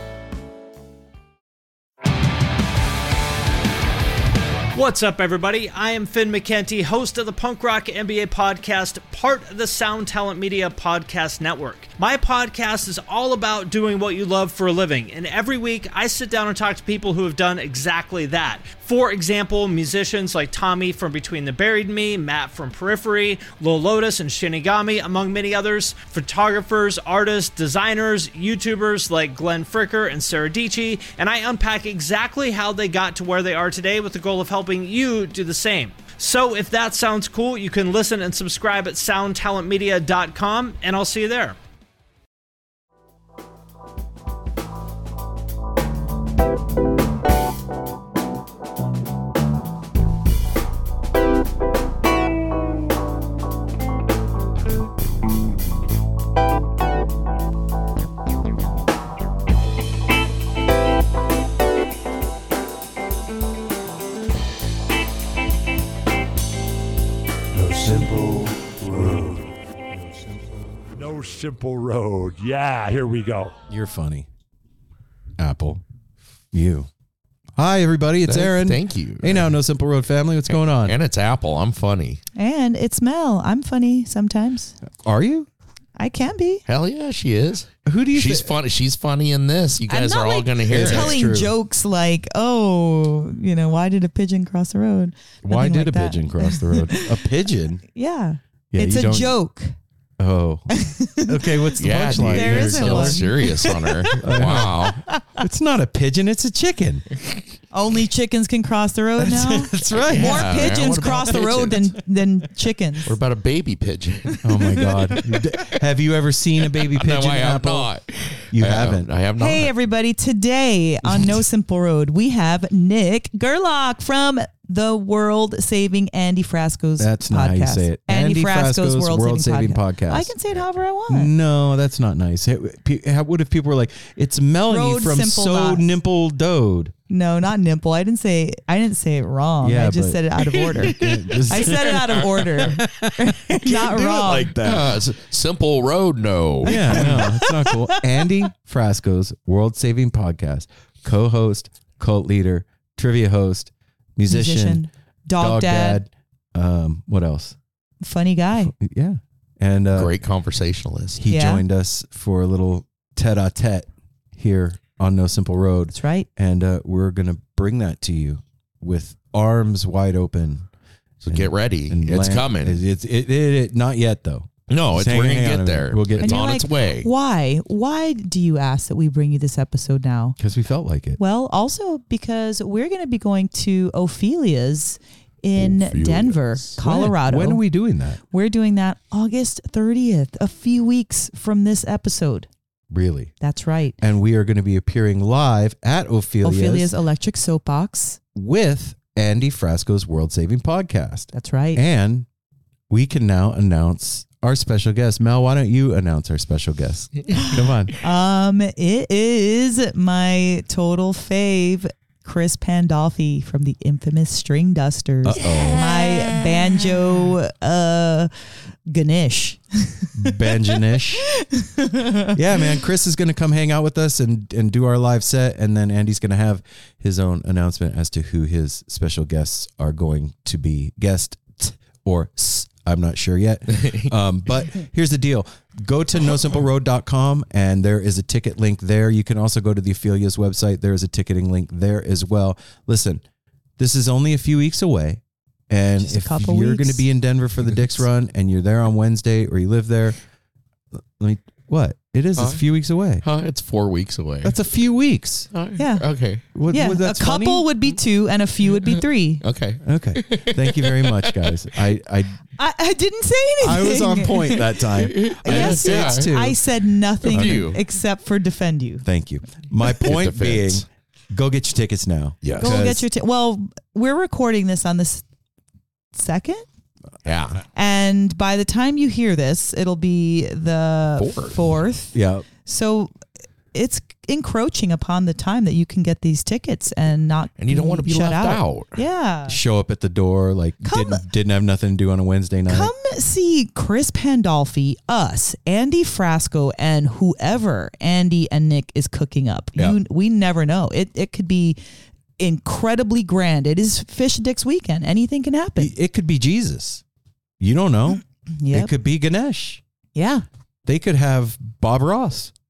What's up, everybody? I am Finn McKenty, host of the Punk Rock NBA podcast, part of the Sound Talent Media Podcast Network. My podcast is all about doing what you love for a living, and every week I sit down and talk to people who have done exactly that. For example, musicians like Tommy from Between the Buried and Me, Matt from Periphery, Lil Lotus and Shinigami, among many others, photographers, artists, designers, YouTubers like Glenn Fricker and Sarah Dici, and I unpack exactly how they got to where they are today with the goal of helping you do the same. So if that sounds cool, you can listen and subscribe at soundtalentmedia.com, and I'll see you there. No simple road. No simple road. Yeah, here we go. You're funny. Apple. You. Hi, everybody. It's Thank- Aaron. thank you. Hey, now, No Simple Road family. What's going on? And it's Apple. I'm funny. And it's Mel. I'm funny sometimes. Are you? I can be. Hell yeah, she is. Who do you She's thi- funny. She's funny in this. You guys I'm are not all like going to hear It's it. hell- telling true. jokes like, "Oh, you know, why did a pigeon cross the road?" Why Nothing did like a that. pigeon cross the road? a pigeon? Yeah, Yeah, it's you a don't- joke. Oh. Okay, what's the Yeah, dude, punchline? There you're isn't so one. serious on her. wow. It's not a pigeon, it's a chicken. Only chickens can cross the road now. That's right. More Yeah, man, pigeons what about cross the road than than chickens. What about a baby pigeon? Oh my god. You d- Have you ever seen a baby pigeon? no, I have Apple? not. You I haven't. I have not. Uh, Hey everybody! Today on No Simple Road, we have Nick Gerlach from the World Saving Andy Frasco's. That's podcast. not how you say it. Andy, Andy Frasco's, Frasco's World, World Saving, Saving Podcast. I can say it however I want. No, that's not nice. It- pe- how- what if people were like, "It's Melanie Road from simple So dot." Nimple Dode"? No, not nipple. I didn't say I didn't say it wrong. Yeah, I just but- said it out of order. Just- I said it out of order. not do it wrong. like that. Uh, s- simple road, no. Yeah, no, it's not cool. Andy Frasco's World Saving Podcast, co host, cult leader, trivia host, musician, Musician, dog, dad, Um, what else? funny guy. Yeah. And uh, Great conversationalist. he Yeah. joined us for a little tete a tete here on No Simple Road. That's right. And uh, we're going to bring that to you with arms wide open. So get ready. And It's land- coming. It's, it's- it, it, it, not yet, though. no, it's, Hang- we're going hang to on get a minute. there. We'll get it's there. you're on like, its way. Why? Why do you ask that we bring you this episode now? Because we felt like it. Well, also because we're going to be going to Ophelia's in Ophelia's. Denver, Colorado. When, when are we doing that? We're doing that August 30th, a few weeks from this episode. Really? That's right. and we are going to be appearing live at Ophelia's, Ophelia's Electric Soapbox. with Andy Frasco's World Saving Podcast. That's right. And we can now announce our special guest. Mel, why don't you announce our special guest? Come on. Um, it is my total fave, Chris Pandolfi from the infamous String Dusters. My banjo, uh, Ganesh. Banjanish. yeah, man. Chris is going to come hang out with us and, and do our live set. And then Andy's going to have his own announcement as to who his special guests are going to be guest or s I'm not sure yet. Um, but here's the deal go to nosimpleroad.com and there is a ticket link there. You can also go to the Ophelia's website. There is a ticketing link there as well. Listen, this is only a few weeks away. And Just a if couple you're weeks. going to be in Denver for the Dicks Run and you're there on Wednesday or you live there, let me, what? It is. It's a Huh? few weeks away. Huh? It's four weeks away. That's a few weeks. Huh? Yeah. Okay. What, yeah, what- a that's couple funny? would be two, and a few would be three. Okay. Okay. Thank you very much, guys. I I, I, I didn't say anything. I was on point that time. Yes, Yeah. it's two. I said nothing Defend you. except for defend you. Thank you. My point being, defense. go get your tickets now. Yes. Go Because- get your. T- well, we're recording this on the s- second, Yeah. and by the time you hear this, it'll be the Fourth. fourth. Yeah. So it's encroaching upon the time that you can get these tickets and not And you don't want to be shut left out. Yeah. Show up at the door like Come- didn't didn't have nothing to do on a Wednesday night. Come see Chris Pandolfi, us, Andy Frasco, and whoever Andy and Nick is cooking up. You, we never know. It it could be incredibly grand. It is Fish and Dicks weekend. Anything can happen. It it could be Jesus. You don't know. Yep. It could be Ganesh. yeah. They could have Bob Ross,